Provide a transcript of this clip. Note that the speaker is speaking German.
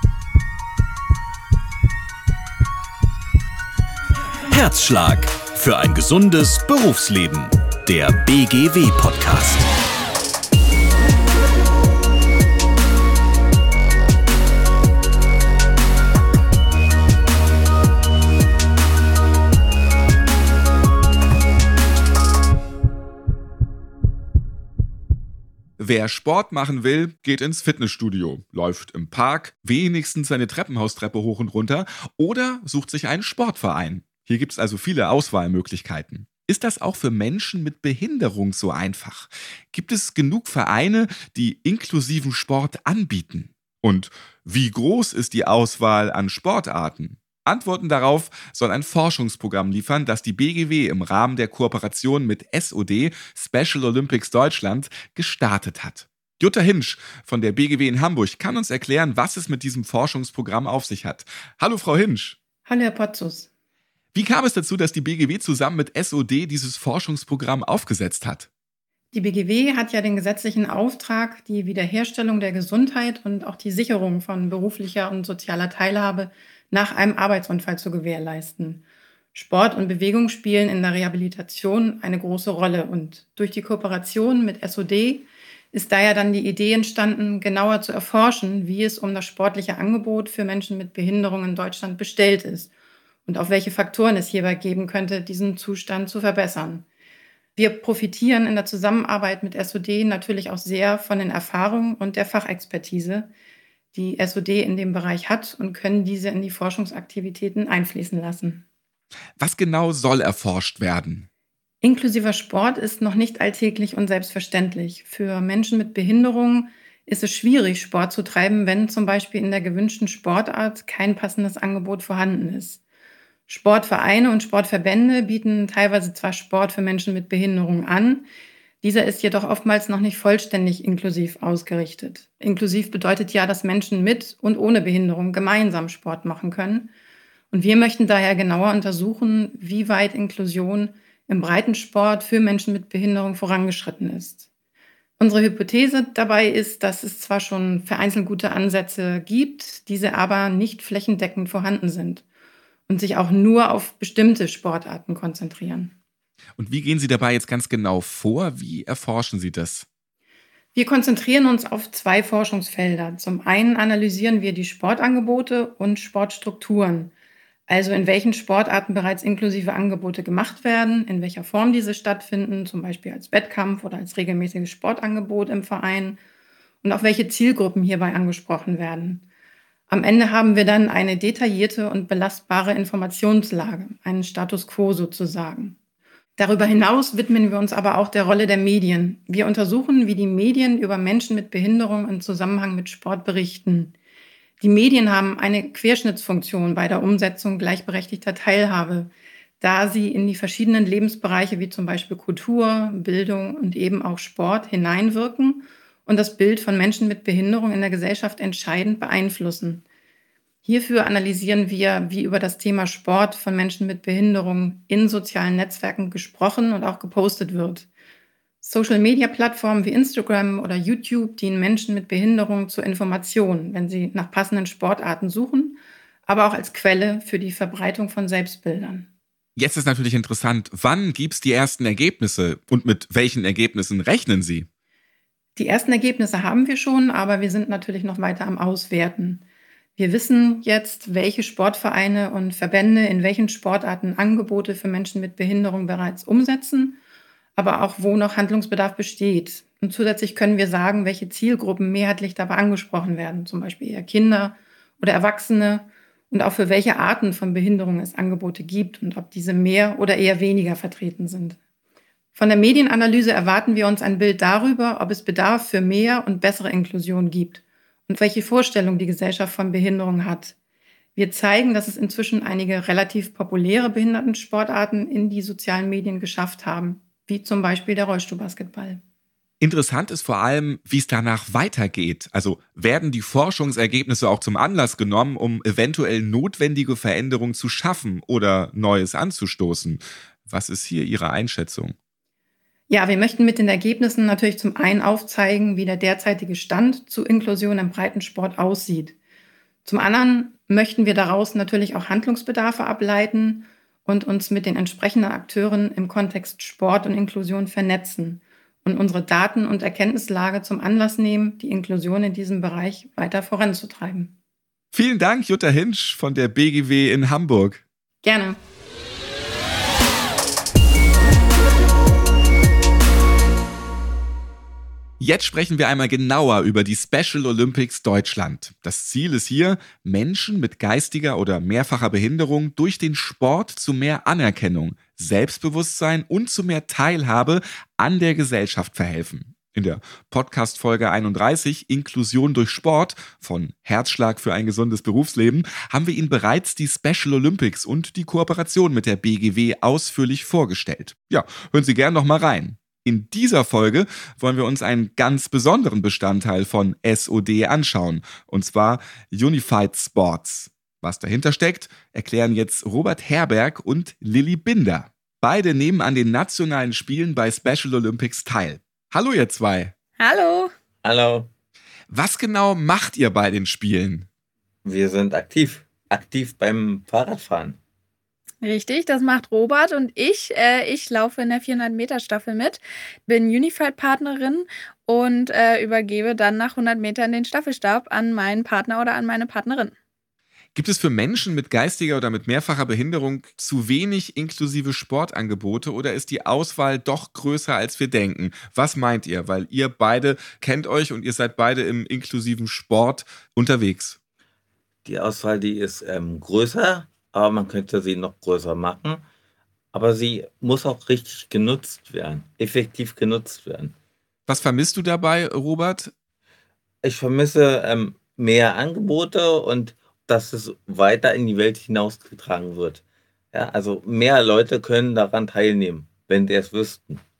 Herzschlag für ein gesundes Berufsleben. Der BGW-Podcast. Wer Sport machen will, geht ins Fitnessstudio, läuft im Park wenigstens seine Treppenhaustreppe hoch und runter oder sucht sich einen Sportverein. Hier gibt es also viele Auswahlmöglichkeiten. Ist das auch für Menschen mit Behinderung so einfach? Gibt es genug Vereine, die inklusiven Sport anbieten? Und wie groß ist die Auswahl an Sportarten? Antworten darauf soll ein Forschungsprogramm liefern, das die BGW im Rahmen der Kooperation mit SOD Special Olympics Deutschland gestartet hat. Jutta Hinsch von der BGW in Hamburg kann uns erklären, was es mit diesem Forschungsprogramm auf sich hat. Hallo, Frau Hinsch. Hallo, Herr Potzus. Wie kam es dazu, dass die BGW zusammen mit SOD dieses Forschungsprogramm aufgesetzt hat? Die BGW hat ja den gesetzlichen Auftrag, die Wiederherstellung der Gesundheit und auch die Sicherung von beruflicher und sozialer Teilhabe nach einem Arbeitsunfall zu gewährleisten. Sport und Bewegung spielen in der Rehabilitation eine große Rolle und durch die Kooperation mit SOD ist daher dann die Idee entstanden, genauer zu erforschen, wie es um das sportliche Angebot für Menschen mit Behinderung in Deutschland bestellt ist und auf welche Faktoren es hierbei geben könnte, diesen Zustand zu verbessern. Wir profitieren in der Zusammenarbeit mit SOD natürlich auch sehr von den Erfahrungen und der Fachexpertise, die SOD in dem Bereich hat und können diese in die Forschungsaktivitäten einfließen lassen. Was genau soll erforscht werden? Inklusiver Sport ist noch nicht alltäglich und selbstverständlich. Für Menschen mit Behinderungen ist es schwierig, Sport zu treiben, wenn zum Beispiel in der gewünschten Sportart kein passendes Angebot vorhanden ist. Sportvereine und Sportverbände bieten teilweise zwar Sport für Menschen mit Behinderung an, dieser ist jedoch oftmals noch nicht vollständig inklusiv ausgerichtet. Inklusiv bedeutet ja, dass Menschen mit und ohne Behinderung gemeinsam Sport machen können. Und wir möchten daher genauer untersuchen, wie weit Inklusion im Breitensport für Menschen mit Behinderung vorangeschritten ist. Unsere Hypothese dabei ist, dass es zwar schon vereinzelt gute Ansätze gibt, diese aber nicht flächendeckend vorhanden sind und sich auch nur auf bestimmte Sportarten konzentrieren. Und wie gehen Sie dabei jetzt ganz genau vor? Wie erforschen Sie das? Wir konzentrieren uns auf zwei Forschungsfelder. Zum einen analysieren wir die Sportangebote und Sportstrukturen, also in welchen Sportarten bereits inklusive Angebote gemacht werden, in welcher Form diese stattfinden, zum Beispiel als Wettkampf oder als regelmäßiges Sportangebot im Verein und auch welche Zielgruppen hierbei angesprochen werden. Am Ende haben wir dann eine detaillierte und belastbare Informationslage, einen Status quo sozusagen. Darüber hinaus widmen wir uns aber auch der Rolle der Medien. Wir untersuchen, wie die Medien über Menschen mit Behinderung im Zusammenhang mit Sport berichten. Die Medien haben eine Querschnittsfunktion bei der Umsetzung gleichberechtigter Teilhabe, da sie in die verschiedenen Lebensbereiche wie zum Beispiel Kultur, Bildung und eben auch Sport hineinwirken und das Bild von Menschen mit Behinderung in der Gesellschaft entscheidend beeinflussen. Hierfür analysieren wir, wie über das Thema Sport von Menschen mit Behinderung in sozialen Netzwerken gesprochen und auch gepostet wird. Social-Media-Plattformen wie Instagram oder YouTube dienen Menschen mit Behinderung zur Information, wenn sie nach passenden Sportarten suchen, aber auch als Quelle für die Verbreitung von Selbstbildern. Jetzt ist natürlich interessant, wann gibt es die ersten Ergebnisse und mit welchen Ergebnissen rechnen Sie? Die ersten Ergebnisse haben wir schon, aber wir sind natürlich noch weiter am Auswerten. Wir wissen jetzt, welche Sportvereine und Verbände in welchen Sportarten Angebote für Menschen mit Behinderung bereits umsetzen, aber auch wo noch Handlungsbedarf besteht. Und zusätzlich können wir sagen, welche Zielgruppen mehrheitlich dabei angesprochen werden, zum Beispiel eher Kinder oder Erwachsene und auch für welche Arten von Behinderung es Angebote gibt und ob diese mehr oder eher weniger vertreten sind. Von der Medienanalyse erwarten wir uns ein Bild darüber, ob es Bedarf für mehr und bessere Inklusion gibt und welche Vorstellung die Gesellschaft von Behinderung hat. Wir zeigen, dass es inzwischen einige relativ populäre Behindertensportarten in die sozialen Medien geschafft haben, wie zum Beispiel der Rollstuhlbasketball. Interessant ist vor allem, wie es danach weitergeht. Also werden die Forschungsergebnisse auch zum Anlass genommen, um eventuell notwendige Veränderungen zu schaffen oder Neues anzustoßen? Was ist hier Ihre Einschätzung? Ja, wir möchten mit den Ergebnissen natürlich zum einen aufzeigen, wie der derzeitige Stand zu Inklusion im Breitensport aussieht. Zum anderen möchten wir daraus natürlich auch Handlungsbedarfe ableiten und uns mit den entsprechenden Akteuren im Kontext Sport und Inklusion vernetzen und unsere Daten- und Erkenntnislage zum Anlass nehmen, die Inklusion in diesem Bereich weiter voranzutreiben. Vielen Dank, Jutta Hinsch von der BGW in Hamburg. Gerne. Jetzt sprechen wir einmal genauer über die Special Olympics Deutschland. Das Ziel ist hier, Menschen mit geistiger oder mehrfacher Behinderung durch den Sport zu mehr Anerkennung, Selbstbewusstsein und zu mehr Teilhabe an der Gesellschaft verhelfen. In der Podcast-Folge 31 Inklusion durch Sport von Herzschlag für ein gesundes Berufsleben haben wir Ihnen bereits die Special Olympics und die Kooperation mit der BGW ausführlich vorgestellt. Ja, hören Sie gern noch mal rein. In dieser Folge wollen wir uns einen ganz besonderen Bestandteil von SOD anschauen, und zwar Unified Sports. Was dahinter steckt, erklären jetzt Robert Herberg und Lilly Binder. Beide nehmen an den nationalen Spielen bei Special Olympics teil. Hallo ihr zwei. Hallo. Hallo. Was genau macht ihr bei den Spielen? Wir sind aktiv. Aktiv beim Fahrradfahren. Richtig, das macht Robert und ich. Äh, ich laufe in der 400-Meter-Staffel mit, bin Unified-Partnerin und äh, übergebe dann nach 100 Metern den Staffelstab an meinen Partner oder an meine Partnerin. Gibt es für Menschen mit geistiger oder mit mehrfacher Behinderung zu wenig inklusive Sportangebote oder ist die Auswahl doch größer, als wir denken? Was meint ihr? Weil ihr beide kennt euch und ihr seid beide im inklusiven Sport unterwegs. Die Auswahl, die ist ähm, größer, aber man könnte sie noch größer machen. Aber sie muss auch richtig genutzt werden, effektiv genutzt werden. Was vermisst du dabei, Robert? Ich vermisse ähm, mehr Angebote und dass es weiter in die Welt hinausgetragen wird. Ja, also mehr Leute können daran teilnehmen, wenn die es wüssten.